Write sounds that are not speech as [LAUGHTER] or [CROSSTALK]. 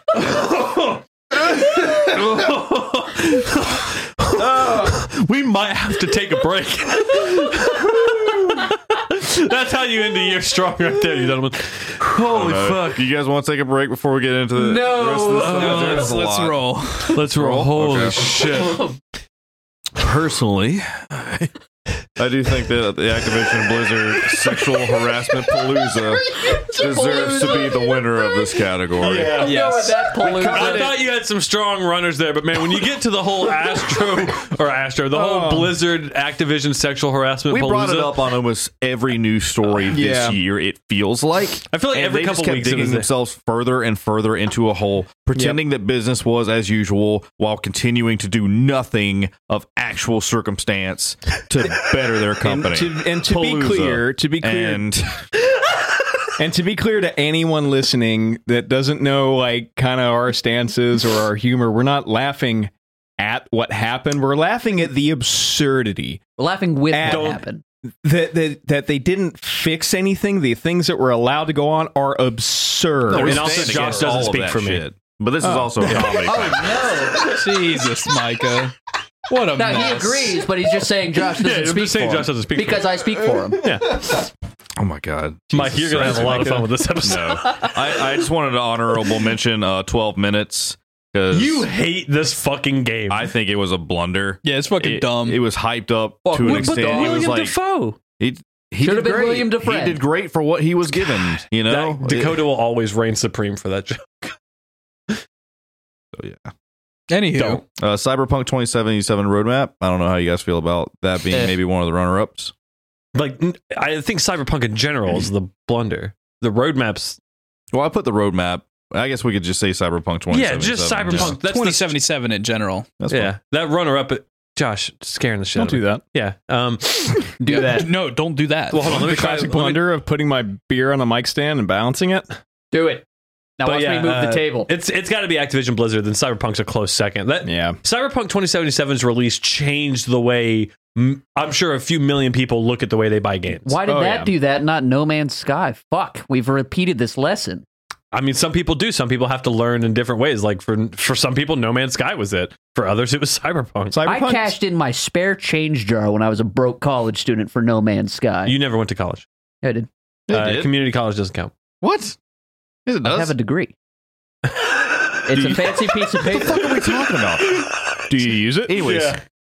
[LAUGHS] We might have to take a break. [LAUGHS] That's how you end the year strong right there, you gentlemen. Holy Uh, You guys want to take a break before we get into the No. rest of this? stuff? No, There's let's, a Uh, let's lot. roll. Let's roll. Holy Okay. shit. Personally, I do think [LAUGHS] that the Activision Blizzard sexual harassment palooza deserves to be the winner of this category. Yes. that I thought you had some strong runners there, but man, when you get to the whole Astro or Astro, the whole Blizzard Activision sexual harassment, Oh. We brought it palooza, up on almost every news story Yeah. this year. It feels like I feel like And every they couple just kept weeks it digging was themselves further and further into a hole, pretending that business was as usual while continuing to do nothing of actual circumstance [LAUGHS] to better their And company. to, and to be Palooza. clear, to be clear, and, and to be clear to anyone listening that doesn't know like kind of our stances or our humor, we're not laughing at what happened. We're laughing at the absurdity laughing with what Don't- happened. that that, that they didn't fix anything. The things that were allowed to go on are absurd. No, we [LAUGHS] And also stand Josh against doesn't all of speak that for me. shit. Oh. But this is also a [LAUGHS] comedy. podcast. Jesus, Micah. What a Now he mess. agrees, but he's just saying Josh [LAUGHS] doesn't Yeah, I'm speak just saying for Josh him doesn't speak for because I speak for him. Oh my god, Mike, Jesus you're gonna have a Christ. lot of fun with this episode. No, I, I just wanted an honorable mention. Uh, Twelve minutes because [LAUGHS] You hate this fucking game. I think it was a blunder. Yeah, it's fucking It, dumb. it was hyped up Fuck, to an we put extent. the It was William like Defoe. he, he did Should've been great. William Defray. He did great for what he was given. You know, That, Dakota will always reign supreme for that joke. [LAUGHS] Anywho, Don't. Uh, Cyberpunk 2077 roadmap. I don't know how you guys feel about that being Eh. maybe one of the runner ups. Like, n- I think Cyberpunk in general is the blunder. The roadmaps, Well, I put the roadmap. I guess we could just say Cyberpunk 2077. yeah, just Cyberpunk. That's twenty the, seventy seven in general. That's fine. yeah, that runner-up. Josh, scaring the shit. Don't do that. Yeah, um, do that. No, don't do that. Well, hold on. Let me the try. classic let me- blunder of putting my beer on a mic stand and balancing it. Do it. Now But once yeah, we move uh, the table. It's it's got to be Activision Blizzard. Then Cyberpunk's a close second. That Yeah. Cyberpunk 2077's release changed the way mm, I'm sure a few million people look at the way they buy games. Why did oh, that yeah. do that? Not No Man's Sky. Fuck. We've repeated this lesson. I mean, some people do. Some people have to learn in different ways. Like for for some people, No Man's Sky was it. For others, it was [LAUGHS] Cyberpunk. I Cyberpunk. cashed in my spare change jar when I was a broke college student for No Man's Sky. You never went to college. Yeah, I did. Uh, Community college doesn't count. What? Yes, it I does. have a degree. It's a fancy piece of what the fuck paper. are we talking about? [LAUGHS] Do you use it? Anyways, Yeah.